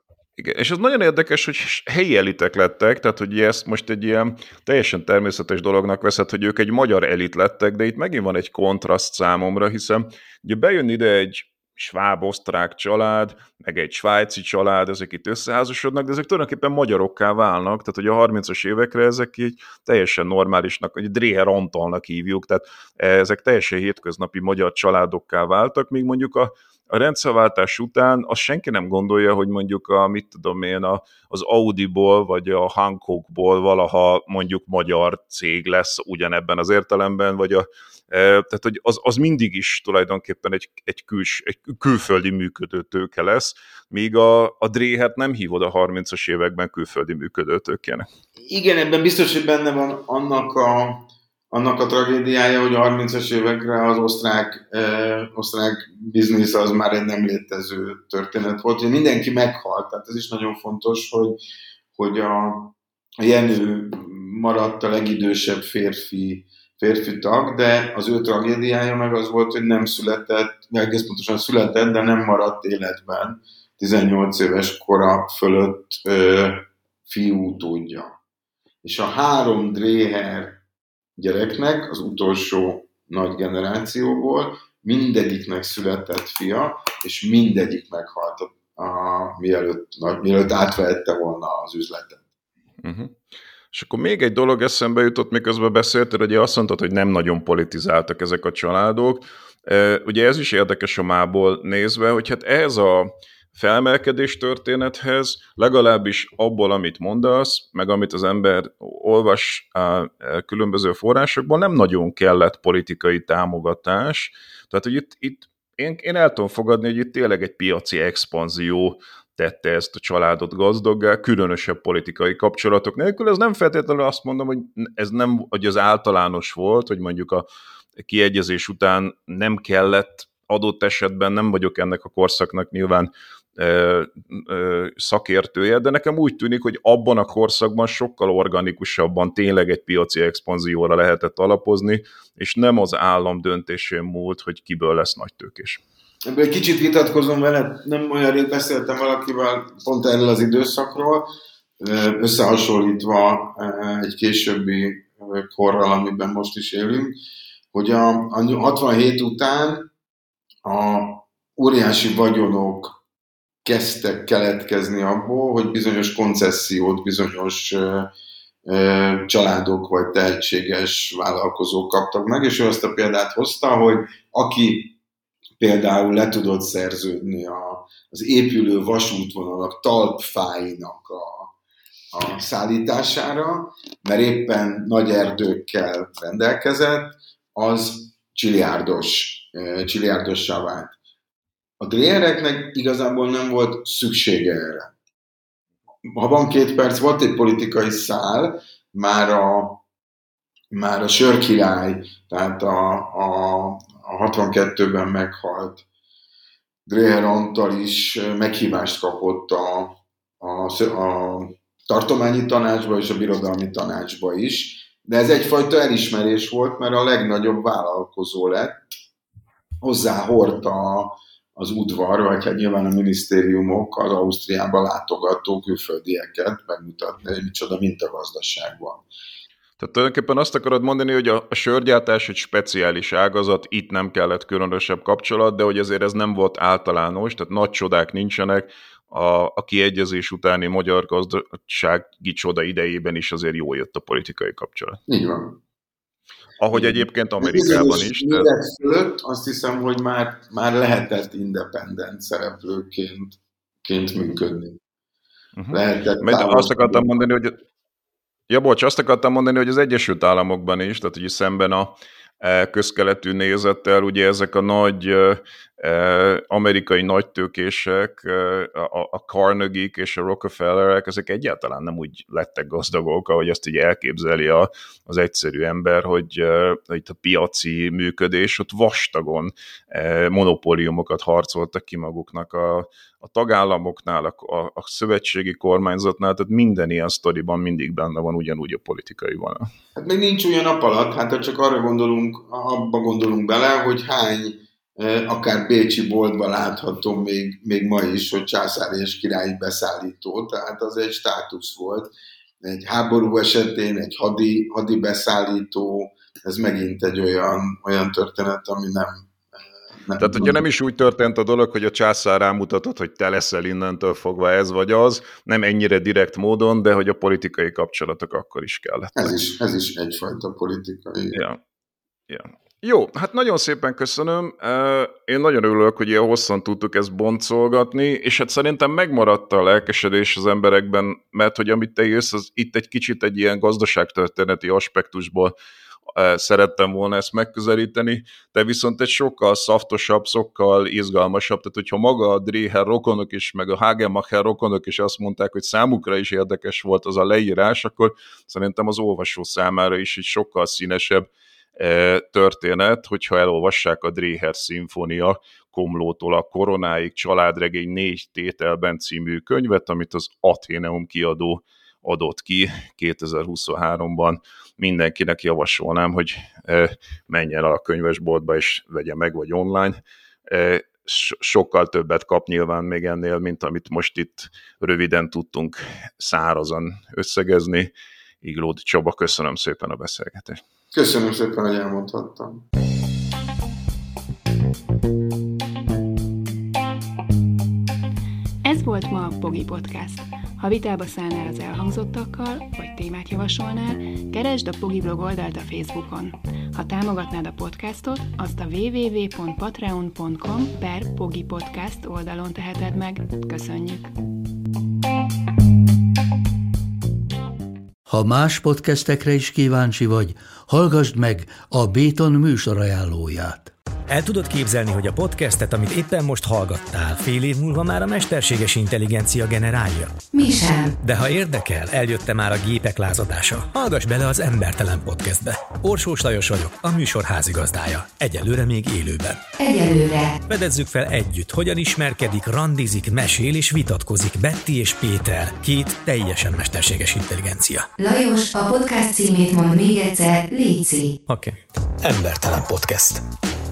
Igen, és az nagyon érdekes, hogy helyi elitek lettek, tehát hogy ezt most egy ilyen teljesen természetes dolognak veszed, hogy ők egy magyar elit lettek, de itt megint van egy kontraszt számomra, hiszen ugye bejön ide egy sváb-osztrák család, meg egy svájci család, ezek itt összeházasodnak, de ezek tulajdonképpen magyarokká válnak, tehát hogy a 30-as évekre ezek így teljesen normálisnak, hogy Dreher Antalnak hívjuk, tehát ezek teljesen hétköznapi magyar családokká váltak, míg mondjuk a a rendszerváltás után azt senki nem gondolja, hogy mondjuk a, mit tudom én, a, az Audi-ból vagy a Hankookból valaha mondjuk magyar cég lesz ugyanebben az értelemben, vagy a, e, tehát hogy az, az mindig is tulajdonképpen egy, egy, küls, egy külföldi működő tőke lesz, míg a, a Dréhet nem hívod a 30-as években külföldi működő tőkének. Igen, ebben biztos, hogy benne van annak a annak a tragédiája, hogy a 30-as évekre az osztrák, eh, osztrák biznisz az már egy nem létező történet volt, hogy mindenki meghalt, tehát ez is nagyon fontos, hogy, hogy a, a Jenő maradt a legidősebb férfi, férfi tag, de az ő tragédiája meg az volt, hogy nem született, egész pontosan született, de nem maradt életben 18 éves kora fölött ö, fiú tudja. És a három Dréher gyereknek, az utolsó nagy generációból, mindegyiknek született fia, és mindegyik meghalt, a, a, mielőtt, nagy, mielőtt átvehette volna az üzletet. Uh-huh. És akkor még egy dolog eszembe jutott, miközben beszéltél, hogy azt mondtad, hogy nem nagyon politizáltak ezek a családok. Ugye ez is érdekes a mából nézve, hogy hát ez a felmelkedés történethez, legalábbis abból, amit mondasz, meg amit az ember olvas különböző forrásokból, nem nagyon kellett politikai támogatás. Tehát, hogy itt, itt én, én el tudom fogadni, hogy itt tényleg egy piaci expanzió tette ezt a családot gazdaggá, különösebb politikai kapcsolatok nélkül. Ez nem feltétlenül azt mondom, hogy ez nem, hogy az általános volt, hogy mondjuk a kiegyezés után nem kellett adott esetben nem vagyok ennek a korszaknak nyilván szakértője, de nekem úgy tűnik, hogy abban a korszakban sokkal organikusabban tényleg egy piaci expanzióra lehetett alapozni, és nem az állam döntésén múlt, hogy kiből lesz nagy tőkés. Ebből egy kicsit vitatkozom vele, nem olyan rég beszéltem valakivel pont erről az időszakról, összehasonlítva egy későbbi korral, amiben most is élünk, hogy a, a 67 után a óriási vagyonok kezdtek keletkezni abból, hogy bizonyos koncesziót, bizonyos családok vagy tehetséges vállalkozók kaptak meg, és ő azt a példát hozta, hogy aki például le tudott szerződni a, az épülő vasútvonalak talpfáinak a, a szállítására, mert éppen nagy erdőkkel rendelkezett, az csiliárdos, csiliárdossá vált. A Dreyereknek igazából nem volt szüksége erre. Ha van két perc, volt egy politikai szál, már a, már a sörkirály, tehát a, a, a 62-ben meghalt. Dreher Antal is meghívást kapott a, a, a tartományi tanácsba és a birodalmi tanácsba is, de ez egyfajta elismerés volt, mert a legnagyobb vállalkozó lett, hozzá hordta a, az udvar, vagy hát nyilván a minisztériumok az Ausztriába látogató külföldieket megmutatni, hogy micsoda mintagazdaság van. Tehát tulajdonképpen azt akarod mondani, hogy a, a sörgyártás egy speciális ágazat, itt nem kellett különösebb kapcsolat, de hogy azért ez nem volt általános, tehát nagy csodák nincsenek, a, a kiegyezés utáni magyar gazdasági csoda idejében is azért jól jött a politikai kapcsolat. Így van. Ahogy egyébként Amerikában is. De... fölött azt hiszem, hogy már, már lehetett independent szereplőként ként működni. Uh-huh. Lehetett Mert azt akartam mondani, hogy Ja, bocs, azt akartam mondani, hogy az Egyesült Államokban is, tehát hogy szemben a E, közkeletű nézettel, ugye ezek a nagy e, amerikai nagytőkések, a carnegie és a Rockefellerek, ezek egyáltalán nem úgy lettek gazdagok, ahogy ezt így elképzeli a, az egyszerű ember, hogy itt a piaci működés, ott vastagon monopóliumokat harcoltak ki maguknak a, a tagállamoknál, a, a, a szövetségi kormányzatnál, tehát minden ilyen sztoriban mindig benne van ugyanúgy a politikai vonal. Hát még nincs olyan nap alatt, hát csak arra gondolunk, abba gondolunk bele, hogy hány akár Bécsi boltban látható még, még ma is, hogy császári és királyi beszállító, tehát az egy státusz volt. Egy háború esetén egy hadi, hadi beszállító, ez megint egy olyan, olyan történet, ami nem, nem Tehát, hogyha nem is úgy történt a dolog, hogy a császár rámutatott, hogy te leszel innentől fogva ez vagy az, nem ennyire direkt módon, de hogy a politikai kapcsolatok akkor is kellett. Ez is, ez is egyfajta politikai. Ja. ja. Jó, hát nagyon szépen köszönöm. Én nagyon örülök, hogy ilyen hosszan tudtuk ezt boncolgatni, és hát szerintem megmaradt a lelkesedés az emberekben, mert hogy amit te jössz, az itt egy kicsit egy ilyen gazdaságtörténeti aspektusból szerettem volna ezt megközelíteni, de viszont egy sokkal szaftosabb, sokkal izgalmasabb, tehát hogyha maga a Dreher rokonok is, meg a Hagemacher rokonok is azt mondták, hogy számukra is érdekes volt az a leírás, akkor szerintem az olvasó számára is egy sokkal színesebb történet, hogyha elolvassák a Dreher szimfónia Komlótól a koronáig családregény négy tételben című könyvet, amit az Atheneum kiadó adott ki 2023-ban. Mindenkinek javasolnám, hogy menjen a könyvesboltba és vegye meg, vagy online. Sokkal többet kap nyilván még ennél, mint amit most itt röviden tudtunk szárazan összegezni. Iglódi Csaba, köszönöm szépen a beszélgetést. Köszönöm szépen, hogy elmondhattam. Ez volt ma a Pogi Podcast. Ha vitába szállnál az elhangzottakkal, vagy témát javasolnál, keresd a Pogi blog oldalt a Facebookon. Ha támogatnád a podcastot, azt a www.patreon.com per Pogi Podcast oldalon teheted meg. Köszönjük! Ha más podcastekre is kíváncsi vagy, hallgassd meg a Béton műsor ajánlóját. El tudod képzelni, hogy a podcastet, amit éppen most hallgattál, fél év múlva már a mesterséges intelligencia generálja? Mi sem. De ha érdekel, eljött már a gépek lázadása. Hallgass bele az Embertelen podcastbe. Orsós Lajos vagyok, a műsor házigazdája. Egyelőre még élőben. Egyelőre. Fedezzük fel együtt, hogyan ismerkedik, randizik, mesél és vitatkozik Betty és Péter, két teljesen mesterséges intelligencia. Lajos, a podcast címét mond még egyszer, Léci. Oké. Okay. Embertelen podcast.